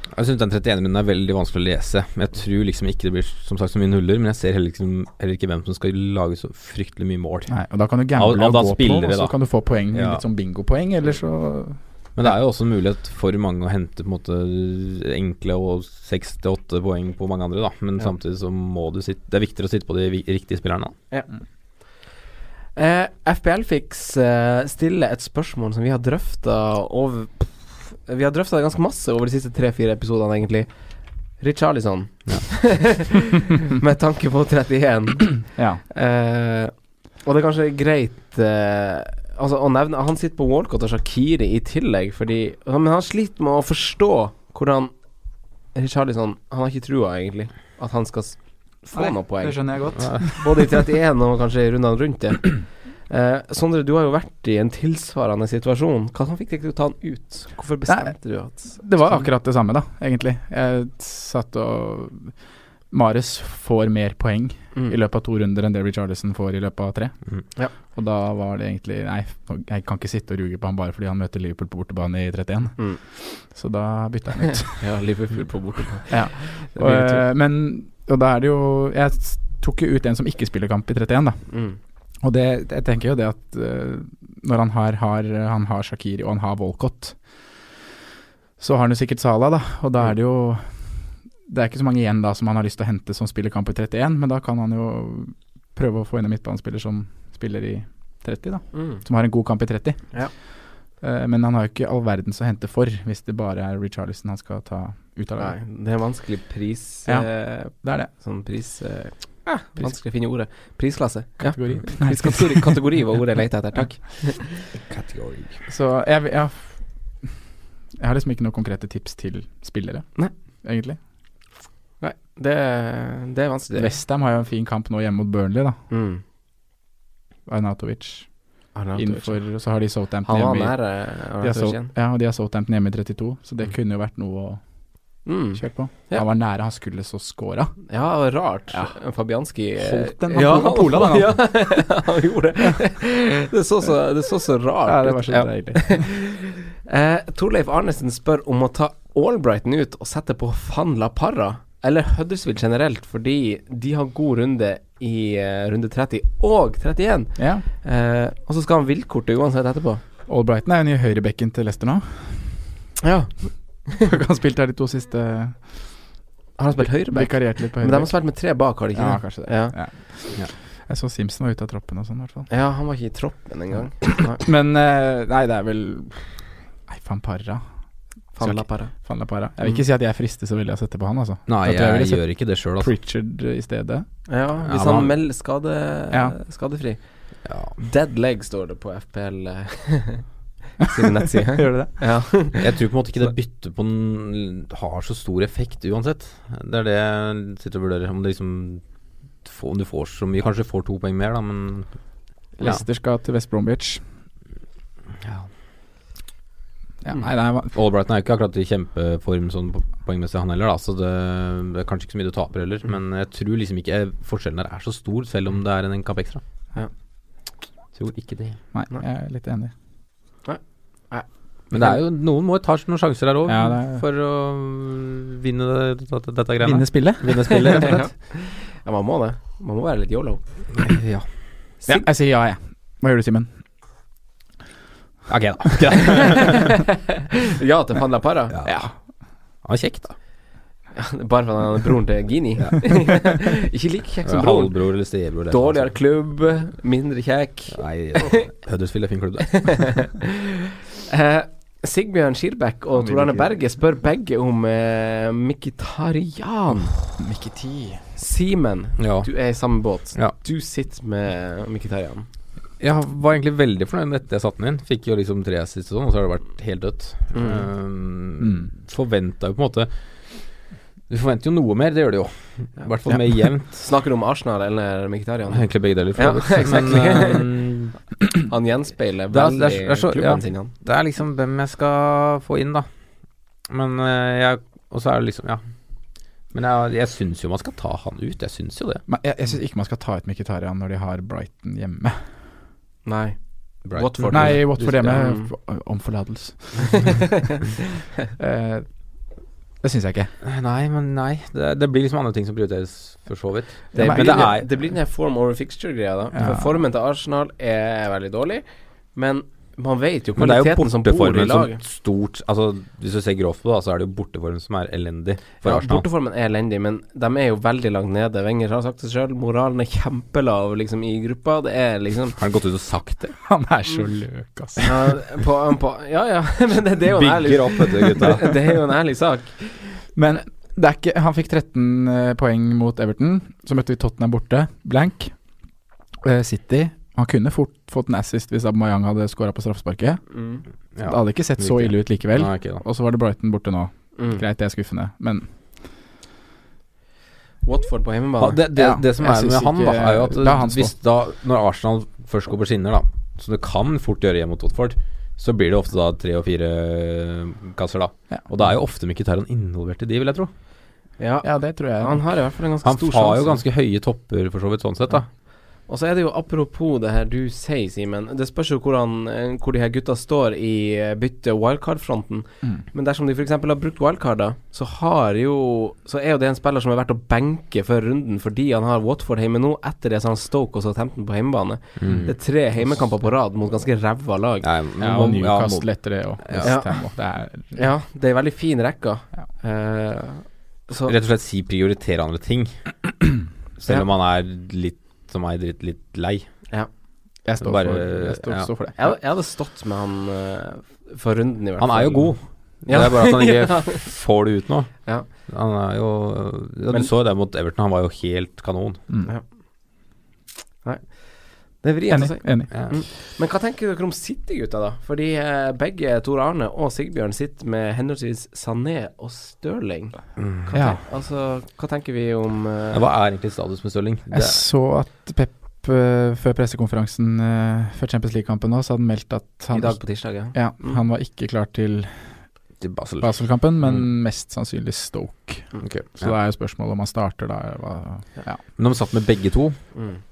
Jeg syns den 31 min er veldig vanskelig å lese. Men Jeg tror liksom ikke det blir som sagt så mye nuller, men jeg ser heller, liksom, heller ikke hvem som skal lage så fryktelig mye mål. Nei, og da kan du Av- gamble og av da gå på, spillere, og så da. kan du få poeng, Ja. litt sånn bingopoeng, eller så Men det er jo også en mulighet for mange å hente på en måte enkle og seks til åtte poeng på mange andre, da. Men Ja. samtidig så må du sitte Det er viktigere å sitte på de vi- riktige spillerne. da. Eh, FPL-fiks eh, stiller et spørsmål som vi har drøfta over pff, Vi har drøfta det ganske masse over de siste tre-fire episodene, egentlig. Richarlison. Med tanke på 31. Ja. Eh, og det er kanskje greit eh, altså, å nevne Han sitter på Walcott og Shakiri i tillegg, fordi ja, Men han sliter med å forstå hvordan Richarlison Han har ikke trua, egentlig, at han skal s- få noe poeng. Det skjønner jeg godt. Både i 31 og kanskje i rundene rundt det. Eh, Sondre, du har jo vært i en tilsvarende situasjon. Hva som fikk deg til å ta han ut? Hvorfor bestemte du at Det var akkurat det samme, da, egentlig. Jeg satt og Mares får mer poeng Mm. i løpet av to runder enn det Richarlison får i løpet av tre. Mhm. Ja. Og da var det egentlig Nei, jeg kan ikke sitte og ruge på han bare fordi han møter Liverpool på bortebane i 31. Mhm. Så da bytta jeg han ut. Ja, Liverpool på bortebane. Ja. Det og, blir litt eh, men Og da er det jo Jeg s- tok jo ut en som ikke spiller kamp i 31, da. tungt. Mm. Og det, jeg tenker jo det at eh, når han har, har, han har Shakiri og han har Walcott, så har han jo sikkert Salah, da. Og da er det jo Det er ikke så mange igjen da som han har lyst til å hente som spiller kamp i 31, men da kan han jo prøve å få inn en midtbanespiller som spiller i 30, da. Mm. Som har en god kamp i 30. Ja. Eh, men han har jo ikke all verdens å hente for, hvis det bare er Richarlison han skal ta ut Nei, av laget. det er vanskelig pris Ja. eh, Det er det. Sånn pris eh, Vanskelig å finne ordet. Prisklasse. Ah, Kategori. Ja. Nei. Priskategori kategori var ordet jeg lette etter. Takk. Så jeg, jeg, jeg har liksom ikke noen konkrete tips til spillere, Nei. egentlig. Nei, det, det er vanskelig. Westham har jo en fin kamp nå hjemme mot Burnley, da. Mm. Arnatovic. Arnautovic. Innenfor, så har de Southampton Han var hjemme i nære de har Arnautovic Sout- igjen. ja, og de har Southampton hjemme i 32, så det kunne jo vært noe å Mm. kjøre på. Ja. Han var nære han skulle så scora. Ja, det var rart. Fabianski eh, Holdt den, han pola- han pola den, Ja, han gjorde det. Det så så, det så, så rart Ja, det var så Ja. deilig. Eh, Torleif Arnesen spør om å ta Albrighton ut og sette på Van La Parra, eller Huddersfield generelt, fordi de har god runde i eh, runde 30 og 31. Ja. Eh, og så skal han viltkortet uansett etterpå. Albrighton er jo nye høyrebekken til Leicester nå. Ja. Han har spilt her de to siste Har han spilt høyreback? Vikariert litt på Men de har høyrebekk. spilt med tre bak, har de ikke Ja, det? kanskje det. Ja. Ja. Jeg så Simpson var ute av troppen og sånn, i hvert fall. ja, han var ikke i troppen engang. Nei, Men eh, nei, det er vel Nei, van Parra. Van La Parra. Van La Parra. Jeg vil ikke si at jeg frister så veldig av å sette på han, altså. Nei, Da tror jeg jeg, ville sett gjør ikke det sjøl, altså. Pritchard i stedet. Ja, hvis men han han- melder skade, Ja. skadefri. Ja. Dead leg står det på FPL. eh. sine nettsider. Gjør det det? Ja. Jeg tror på en måte ikke det byttet på den har så stor effekt uansett. Det er det jeg sitter og vurderer. Om, det liksom, får- om du får så mye Kanskje du får to poeng mer, da, men ja. Leicester skal til West Bromwich. Ja. Ja, Mm. nei, nei, hva- Albrighton er jo ikke akkurat i kjempeform sånn po- poengmessig, han heller, da. Så det, det er kanskje ikke så mye du taper heller. Men jeg tror liksom ikke forskjellen der er så stor, selv om det er en kamp ekstra. Ja. Tror ikke det. nei, jeg er litt enig. Men det er jo noen må ta noen sjanser her òg, Ja, det er- for å vinne det- dette, dette greiene. Vinne spillet? Vinne spillet, rett og ja. slett. ja, man må det. Man må være litt yolo. Ja. Ja, jeg sier ja, jeg. Hva gjør du, Simen? Ok, da. Greit. Ja til Fadla Para? Ja. Ja. Ja, kjekt, da. Bare fordi han er broren til Gini. Ikke like kjekk som broren. Halvbror eller stebror. eller Dårligere noe sånt. klubb, mindre kjekk. Nei, Huddersfield er fin klubb, det. Eh, Sigbjørn Skirbekk og Han vil Tor Arne ikke. Berge spør begge om eh, Mkhitaryan. Simen, Ja. du er i samme båt. Ja. Du sitter med Mkhitaryan. Jeg var egentlig veldig fornøyd med dette jeg satte den inn. Fikk jo liksom tre assist og sånn, og så har det vært helt dødt. Mm. Mm. Forventa jo på en måte Du forventer jo noe mer, det gjør du jo. I hvert fall mer jevnt. Snakker du om Arsenal eller Mkhitaryan? Egentlig begge deler. for Ja, så vidt. exactly. Men, eh, Han gjenspeiler Det er- veldig det er- det er så- klubben ja. sin, han. det er liksom hvem jeg skal få inn, da. Men eh, jeg Og så er det liksom Ja. Men jeg, jeg syns jo man skal ta han ut. Jeg syns jo det. Men jeg jeg syns ikke man skal ta ut Mkhitarian når de har Brighton hjemme. Nei. Brighton. Watford. Nei, Watford hjemme. Mm. f- Om forlatelse. Eh, det syns jeg ikke. Nei, men nei. Det, det blir liksom andre ting som prioriteres, for så vidt. Det men blir- det, er, det blir den her form over fixture-greia, da. Ja. For formen til Arsenal er veldig dårlig, men man vet jo Men det er jo kvaliteten som bor i borteformen som laget. stort Altså Hvis du ser grovt på det, da, så er det jo borteformen som er elendig for Ja, Arsenal. borteformen er elendig, men de er jo veldig langt nede. Wenger har sagt det sjøl, moralen er kjempelav liksom, i gruppa. Det er liksom Har han gått ut og sagt det? Han er så Mm. løk, ass. Ja, på, på, ja, ja, men det, det er jo en ærlig Bygger opp, vet du, gutta. det er jo en ærlig sak. Men det er ikke, han fikk 13 eh, poeng mot Everton. Så møtte vi Tottenham borte, blank. Eh, City Han kunne fort fått en assist hvis Aubameyang hadde skåra på straffesparket. Mm. Ja. Det hadde ikke sett så Riktig. ille ut likevel. Nei, ok, da. Og så var det Brighton borte nå. Mm. Greit, det er skuffende, men Watford på Ja, hjemmebane. det, det, Ja, det som jeg er synes med han, ikke- da, er jo at La han stå. hvis da Når Arsenal først går på skinner, da, som det kan fort gjøre hjemme mot Watford, så blir det ofte da tre og fire eh, kasser, da. Ja. Og da er jo ofte Mkhitaryan involvert i de, vil jeg tro. Ja. Ja, det tror jeg. Han har i hvert fall en ganske Han stor har jo sjanse. ganske høye topper, for så vidt, sånn sett, da. Og så er det jo apropos det her du sier, Simen. Det spørs jo hvordan, eh, hvor de her gutta står i eh, bytte- og wildcard-fronten. Mm. Men dersom de f.eks. har brukt wildcarder, så, har jo, så er jo det en spiller som er verdt å benke før runden fordi han har Watford hjemme nå. Etter det så har han Stoke og Southampton på hjemmebane. Det er tre hjemmekamper på rad mot ganske ræva lag. Nei, ja, må- og Mm. ja, må- Newcastle etter det òg. Ja. Det er Ja, det er en veldig fin rekke. Eh, så rett og slett si prioritere andre ting. Selv om han er litt som meg, dritt litt lei. Jeg står Bare- for, jeg står ja. står for det. jeg, jeg hadde stått med han eh, for runden, i hvert Han fall. er jo god, Ja. det er bare at han Ja. ikke f- får det ut nå. Ja. Han er jo ja, Du Men- så jo det mot Everton, han var jo helt kanon. Det er vrient å si. Enig. enig. Ja. Men hva tenker dere om City-gutta, da? Fordi eh, begge Tor Arne og Sigbjørn sitter med henholdsvis Sané og Stirling. Hva, Ja. tenk, altså, hva tenker vi om eh, Mm. Hva er egentlig status med Stirling? Det- Jeg så at Pep eh, før pressekonferansen eh, før Champions League-kampen nå, så hadde han meldt at han i dag på tirsdag? Ja. Ja, han var ikke klar til til Basel. Basel-kampen, men mest sannsynlig Stoke. Ok. Så det er jo spørsmålet om han starter da. Hva, ja. Men de satt med begge to,